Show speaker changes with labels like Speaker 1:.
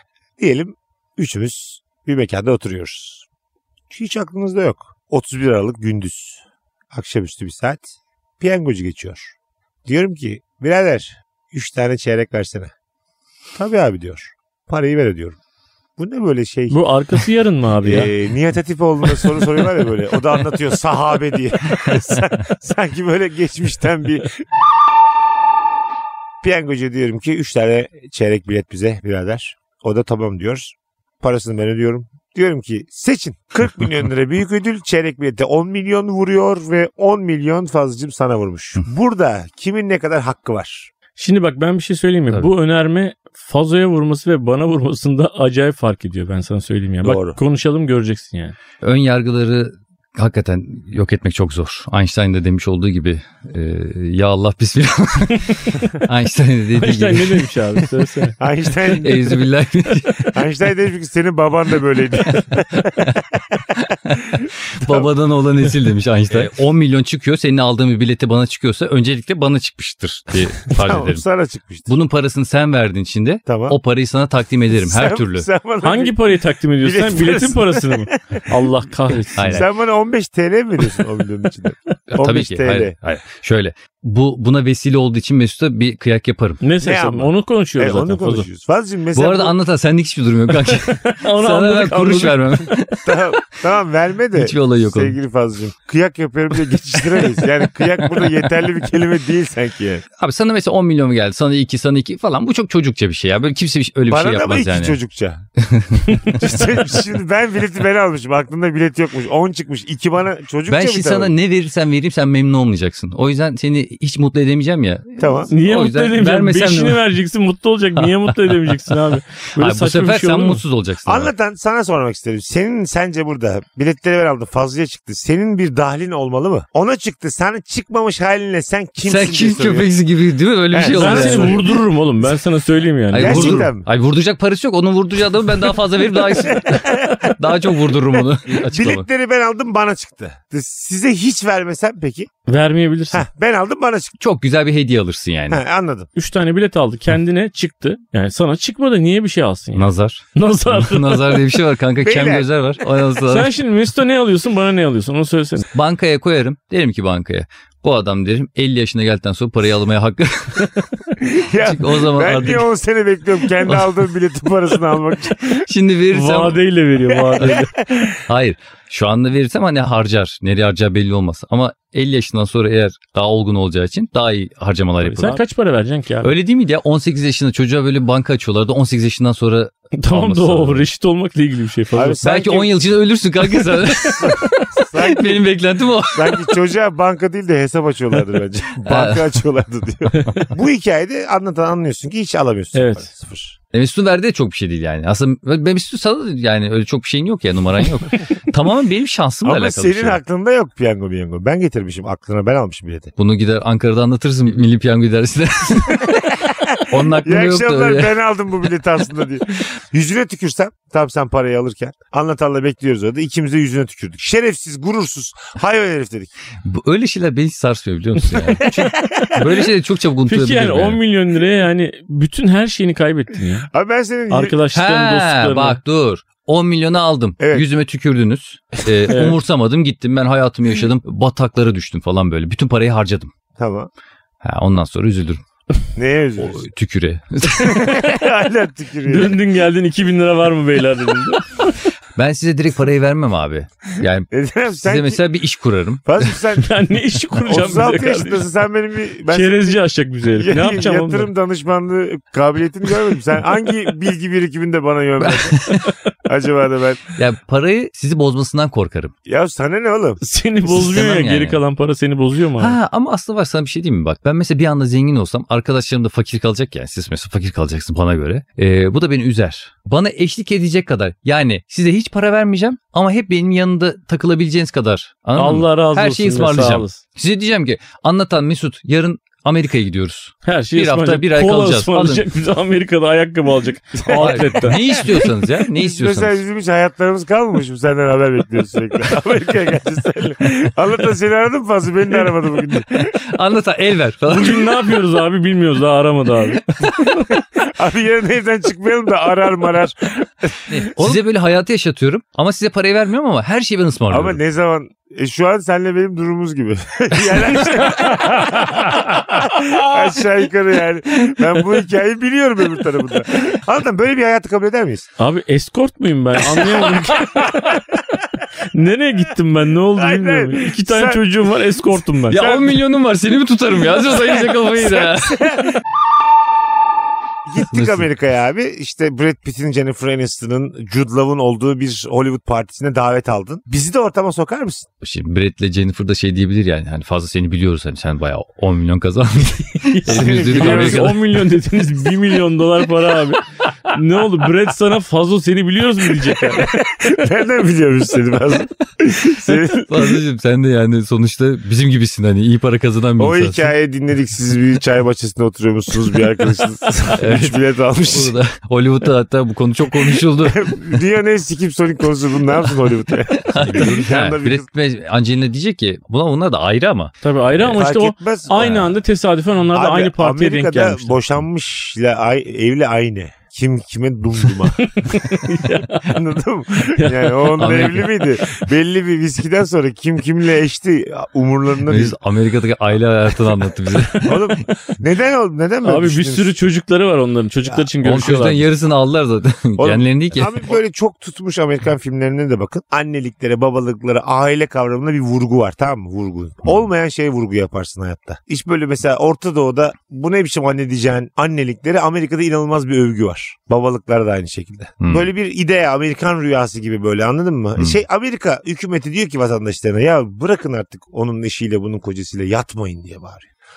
Speaker 1: diyelim üçümüz bir mekanda oturuyoruz. Hiç aklınızda yok. 31 Aralık gündüz. Akşamüstü bir saat. Piyangocu geçiyor. Diyorum ki birader 3 tane çeyrek versene. Tabii abi diyor. Parayı ver ödüyorum. Bu ne böyle şey?
Speaker 2: Bu arkası yarın mı abi ya?
Speaker 1: Ee, Nihat Hatipoğlu'na soru soruyorlar ya böyle. O da anlatıyor sahabe diye. San- Sanki böyle geçmişten bir... Piyangocu diyorum ki 3 tane çeyrek bilet bize birader. O da tamam diyor. Parasını ben ödüyorum. Diyorum ki seçin 40 milyon lira büyük ödül çeyrek bilette 10 milyon vuruyor ve 10 milyon fazlacım sana vurmuş. Burada kimin ne kadar hakkı var?
Speaker 2: Şimdi bak ben bir şey söyleyeyim mi?
Speaker 3: Tabii.
Speaker 2: Bu önerme Fazo'ya vurması ve bana vurmasında acayip fark ediyor ben sana söyleyeyim ya.
Speaker 1: Doğru.
Speaker 2: Bak konuşalım göreceksin yani.
Speaker 3: Ön yargıları hakikaten yok etmek çok zor. Einstein de demiş olduğu gibi e, ya Allah bismillah. Einstein de dediği
Speaker 2: Einstein
Speaker 3: gibi.
Speaker 2: ne demiş abi? Söylesene.
Speaker 1: Einstein,
Speaker 3: Eyüzübillah.
Speaker 1: Einstein demiş ki senin baban da böyleydi.
Speaker 3: Babadan oğlan nesil demiş Einstein. 10 E, milyon çıkıyor. Senin aldığın bir bileti bana çıkıyorsa öncelikle bana çıkmıştır diye farz
Speaker 1: tamam
Speaker 3: ederim.
Speaker 1: sana çıkmıştı.
Speaker 3: Bunun parasını sen verdin içinde.
Speaker 1: Tamam.
Speaker 3: O parayı sana takdim ederim her
Speaker 1: Sen-
Speaker 3: türlü.
Speaker 1: sen bana
Speaker 2: Hangi parayı takdim ediyorsun?
Speaker 1: Bilet
Speaker 2: sen? biletin parasını mı? Allah kahretsin.
Speaker 3: Hayır,
Speaker 1: Sen bana 15 TL mi diyorsun o videonun içinde?
Speaker 3: Ya,
Speaker 1: 15 TL.
Speaker 3: E, Hayır, hayır. Şöyle. Bu buna vesile olduğu için Mesut'a bir kıyak yaparım.
Speaker 2: Ne seçim?
Speaker 1: ama?
Speaker 2: Onu konuşuyoruz
Speaker 3: E,
Speaker 1: Evet,
Speaker 2: zaten
Speaker 1: E, onu
Speaker 2: Fazo.
Speaker 1: konuşuyoruz. Fazlıcığım
Speaker 3: Bu
Speaker 1: mesela...
Speaker 3: arada anlatan senlik hiçbir durum yok. Kanka.
Speaker 2: Onu
Speaker 3: Sana ben
Speaker 2: anladık,
Speaker 3: kuruş
Speaker 2: anladık.
Speaker 3: vermem.
Speaker 1: tamam, tamam verme de
Speaker 3: Hiçbir olayı yok onun.
Speaker 1: sevgili Fazlıcığım. Kıyak yapıyorum diye geçiştiremeyiz. Yani kıyak burada yeterli bir kelime değil sanki yani.
Speaker 3: Abi sana mesela 10 milyon mu geldi? Sana 2, sana 2 falan. Bu çok çocukça bir şey ya. Böyle kimse bir- öyle bir
Speaker 1: Bana
Speaker 3: şey
Speaker 1: da mı
Speaker 3: yapmaz
Speaker 1: iki
Speaker 3: yani.
Speaker 1: çocukça? şimdi ben bileti ben almışım. Aklımda bilet yokmuş. 10 çıkmış. 2 bana çocukça
Speaker 3: Ben
Speaker 1: mı
Speaker 3: şimdi
Speaker 1: tamam?
Speaker 3: sana ne verirsem vereyim sen memnun olmayacaksın. O yüzden seni hiç mutlu edemeyeceğim ya.
Speaker 1: Tamam.
Speaker 2: Niye
Speaker 3: O
Speaker 2: mutlu
Speaker 3: yüzden
Speaker 2: edemeyeceksin?
Speaker 3: vermesem de
Speaker 2: Beşini
Speaker 3: olur.
Speaker 2: vereceksin mutlu olacak. Niye mutlu edemeyeceksin abi? Böyle
Speaker 3: Abi bu
Speaker 2: saçma
Speaker 3: sefer
Speaker 2: bir şey
Speaker 3: sen
Speaker 2: olur mu?
Speaker 3: mutsuz olacaksın. ama.
Speaker 1: Anlatan sana sormak isterim. Senin sence burada biletleri ben aldım fazlaya çıktı. Senin bir dahlin olmalı mı? Ona çıktı. Sana çıkmamış halinle sen kimsin
Speaker 3: Sen
Speaker 1: diye
Speaker 3: kim
Speaker 1: soruyor.
Speaker 3: köpeksi gibi değil mi? Öyle bir
Speaker 1: Evet,
Speaker 3: şey olur.
Speaker 2: Ben
Speaker 1: yani.
Speaker 2: seni vurdururum oğlum. Ben sana söyleyeyim yani.
Speaker 3: Ay,
Speaker 1: Gerçekten
Speaker 3: vurdururum.
Speaker 1: mi?
Speaker 3: Ay vurduracak parası yok. Onun vurduracağı adamı ben daha fazla verip daha daha çok vurdururum onu. Açıklama.
Speaker 1: Biletleri ben aldım bana çıktı. Size hiç vermesem peki?
Speaker 2: Vermeyebilirsin.
Speaker 1: Heh, ben aldım bana çıktı.
Speaker 3: Çok güzel bir hediye alırsın yani.
Speaker 1: Heh, anladım.
Speaker 2: Üç tane bilet aldı. Kendine çıktı. Yani sana çıkmadı. Niye bir şey alsın yani?
Speaker 3: Nazar.
Speaker 2: Nasıl aldın?
Speaker 3: Nazar diye bir şey var kanka. Kem
Speaker 1: Beyler.
Speaker 3: Gözer var. O nazar.
Speaker 2: Sen şimdi Mesut'a ne alıyorsun bana ne alıyorsun onu söylesene.
Speaker 3: Bankaya koyarım. Derim ki bankaya. Bu adam derim 50 yaşına geldikten sonra parayı almaya hakkı.
Speaker 1: Ya,
Speaker 3: o zaman
Speaker 1: ben niye
Speaker 3: artık
Speaker 1: 10 sene bekliyorum kendi aldığım biletin parasını almak için.
Speaker 3: şimdi verirsem.
Speaker 2: Vadeyle veriyor vadeyle.
Speaker 3: Hayır. Şu anda verirsem hani harcar. Nereye harcayacağı belli olmaz. Ama 50 yaşından sonra eğer daha olgun olacağı için daha iyi harcamalar yapılır.
Speaker 2: Sen kaç para vereceksin ki abi?
Speaker 3: Öyle değil miydi ya? 18 yaşında çocuğa böyle bir banka açıyorlardı. 18 yaşından sonra
Speaker 2: tamam da o
Speaker 3: Olmasa-
Speaker 2: reşit olmakla ilgili bir şey falan.
Speaker 1: Abi sanki,
Speaker 3: belki 10 yıl içinde ölürsün kanka sen.
Speaker 1: sanki,
Speaker 3: Benim beklentim o.
Speaker 1: sanki çocuğa banka değil de hesap açıyorlardı bence. banka açıyorlardı diyor. Bu hikayede anlatan anlıyorsun ki hiç alamıyorsun.
Speaker 2: Evet.
Speaker 1: parayı. Sıfır.
Speaker 3: E, Mesut'un verdiği de çok bir şey değil yani. Aslında ben Mesut'un sana da yani öyle çok bir şeyin yok ya numaran yok. Tamamen benim şansımla
Speaker 1: Ama
Speaker 3: alakalı bir
Speaker 1: senin
Speaker 3: şey.
Speaker 1: aklında yok piyango piyango. Ben getirmişim aklına ben almışım bileti.
Speaker 3: Bunu gider Ankara'da anlatırsın Milli Piyango İdaresi'ne. Onun
Speaker 1: İyi
Speaker 3: aklında yoktu
Speaker 1: akşamlar
Speaker 3: öyle.
Speaker 1: ben aldım bu bileti aslında diye. Yüzüne tükürsem tam sen parayı alırken anlatanla bekliyoruz orada ikimiz de yüzüne tükürdük. Şerefsiz gurursuz hayvan herif dedik.
Speaker 3: Bu- Öyle şeyler beni hiç sarsmıyor biliyor musun yani? Çünkü böyle şeyleri çok çabuk
Speaker 2: Peki
Speaker 3: unutabilirim.
Speaker 2: yani 10 milyon liraya yani bütün her şeyini kaybettin ya.
Speaker 1: Abi ben senin
Speaker 2: Arkadaşlıklarını,
Speaker 3: Ha,
Speaker 2: dostluklarını.
Speaker 3: bak dur. 10 milyonu aldım.
Speaker 1: Evet.
Speaker 3: Yüzüme tükürdünüz. Ee, Umursamadım gittim ben hayatımı yaşadım. Bataklara düştüm falan böyle. Bütün parayı harcadım.
Speaker 1: Tamam.
Speaker 3: Ha, ondan sonra üzülürüm.
Speaker 1: Neye
Speaker 3: O,
Speaker 1: üzülüyorsun?
Speaker 3: tüküre.
Speaker 1: Hala tükürüyor.
Speaker 2: Döndün geldin 2000 lira var mı beyler dedim.
Speaker 3: ben size direkt parayı vermem abi. Yani
Speaker 1: Edem
Speaker 3: size
Speaker 1: E, sen ki-
Speaker 3: mesela bir iş kurarım.
Speaker 1: Fazıl sen
Speaker 2: Ben ne işi kuracağım?
Speaker 1: 36
Speaker 2: bize kardeşim?
Speaker 1: yaşındasın sen benim bir... Ben
Speaker 2: Çerezci açacak bize herif.
Speaker 1: Ya-
Speaker 2: Şey, Ne yapacağım oğlum
Speaker 1: Yatırım danışmanlığı kabiliyetini görmedim. Sen hangi bilgi birikiminde bana yönlendin? Acaba da ben.
Speaker 3: Yani parayı sizi bozmasından korkarım.
Speaker 1: Ya sana ne oğlum?
Speaker 2: ben? Seni bozuyor ya
Speaker 3: İstemem yani.
Speaker 2: geri kalan para seni bozuyor mu abi?
Speaker 3: Ha ama aslında var sana bir şey diyeyim mi bak. Ben mesela bir anda zengin olsam arkadaşlarım da fakir kalacak yani. Siz mesela fakir kalacaksın bana göre. Ee, bu da beni üzer. Bana eşlik edecek kadar yani size hiç para vermeyeceğim ama hep benim yanında takılabileceğiniz kadar. Anladın mı?
Speaker 2: Allah razı olsun.
Speaker 3: Her şeyi
Speaker 2: be, sağ
Speaker 3: ısmarlayacağım.
Speaker 2: olasın.
Speaker 3: Size diyeceğim ki anlatan Mesut yarın Amerika'ya gidiyoruz.
Speaker 2: Her şeyi
Speaker 3: Bir hafta,
Speaker 2: ısmarlayacak.
Speaker 3: bir ay
Speaker 2: Kola
Speaker 3: kalacağız.
Speaker 2: ısmarlayacak. Bize Amerika'da ayakkabı alacak. Outlet'ten.
Speaker 3: ne istiyorsanız ya. Ne
Speaker 1: Mesela
Speaker 3: istiyorsanız.
Speaker 1: bizim hiç hayatlarımız kalmamış mı? Senden haber bekliyoruz sürekli. Amerika'ya geleceğiz seninle. Anlat da seni aradım fazla. Beni de aramadı bugün. de.
Speaker 3: Anlat ha, el ver falan.
Speaker 2: Bugün ne yapıyoruz abi bilmiyoruz daha aramadı abi.
Speaker 1: Abi yarın evden çıkmayalım da arar marar.
Speaker 3: Size böyle hayatı yaşatıyorum ama size parayı vermiyorum ama her şeyi ben ısmarlıyorum.
Speaker 1: Ama ne zaman? E, şu an senle benim durumumuz gibi. yani aşağı... aşağı yukarı yani. Ben bu hikayeyi biliyorum öbür tarafında. Anladın mı? Böyle bir hayatı kabul eder miyiz?
Speaker 2: Abi escort muyum ben anlayamadım ki. Nereye gittim ben ne oldu
Speaker 1: Hayır,
Speaker 2: bilmiyorum.
Speaker 1: hayır.
Speaker 2: İki tane
Speaker 1: Sen-
Speaker 2: çocuğum var escortum ben.
Speaker 3: Ya 10 milyonum var seni mi tutarım ya? Sen sayınca kafayı da.
Speaker 1: Gittik
Speaker 3: Nasıl?
Speaker 1: Amerika'ya abi. İşte Brad Pitt'in, Jennifer Aniston'ın, Jude Law'un olduğu bir Hollywood partisine davet aldın. Bizi de ortama sokar mısın?
Speaker 3: Şimdi Brett'le Şey, Jennifer da şey diyebilir yani. Hani fazla seni biliyoruz. Hani sen bayağı 10 milyon kazandın. Elimiz dedik
Speaker 1: Biliyoruz,
Speaker 2: Biliyoruz,
Speaker 3: Amerika'da.
Speaker 2: 10 milyon dediniz 1 milyon dolar para abi. Ne oldu Brad sana fazla seni biliyoruz mu diyecek yani.
Speaker 1: Nereden biliyormuş seni ben? Senin-
Speaker 3: Fazlacığım sen de yani sonuçta bizim gibisin hani iyi para kazanan bir
Speaker 1: o
Speaker 3: insansın.
Speaker 1: hikayeyi dinledik. Siz bir çay bahçesinde oturuyormuşsunuz bir arkadaşınız.
Speaker 3: Evet.
Speaker 1: Üç bilet almış.
Speaker 3: Burada Hollywood'da hatta bu konu çok konuşuldu.
Speaker 1: Dünya ne sikim sonik konusu bunu ne yapsın Hollywood'da?
Speaker 3: ha,
Speaker 1: Yanda bir kız-
Speaker 3: Brett ve Angelina diyecek ki bunlar onlar da ayrı ama.
Speaker 2: Tabii ayrı ama işte o
Speaker 1: E, Fark etmez.
Speaker 2: aynı anda tesadüfen onlar da
Speaker 1: Abi,
Speaker 2: aynı partiye denk
Speaker 1: Amerika'da
Speaker 2: gelmişler.
Speaker 1: boşanmışla ay- evli aynı. Kim kime dumduma. Anladın mı? Yani o onunla
Speaker 3: Amerika.
Speaker 1: evli miydi? Belli bir viskiden sonra kim kimle eşti umurlarında değil.
Speaker 3: Biz Amerika'daki aile hayatını anlattı bize.
Speaker 1: Oğlum neden oldu? Neden böyle
Speaker 2: Abi bir
Speaker 1: düşündünüz?
Speaker 2: sürü çocukları var onların. Çocuklar için
Speaker 3: Onun çocuğun
Speaker 2: görüşüyorlar.
Speaker 3: yarısını aldılar zaten.
Speaker 1: Oğlum,
Speaker 3: Kendilerini değil ki.
Speaker 1: Abi böyle çok tutmuş Amerikan filmlerine de bakın. Anneliklere, babalıklara, aile kavramına bir vurgu var tamam mı? Vurgu. Olmayan şeye vurgu yaparsın hayatta. Hiç böyle mesela Orta Doğu'da bu ne biçim anne diyeceğin anneliklere Amerika'da inanılmaz bir övgü var. Babalıklara da aynı şekilde.
Speaker 3: Hmm.
Speaker 1: Böyle bir idea Amerikan rüyası gibi böyle anladın mı?
Speaker 3: Hmm.
Speaker 1: Şey Amerika hükümeti diyor ki vatandaşlarına ya bırakın artık onun eşiyle bunun kocasıyla yatmayın diye bağırıyor.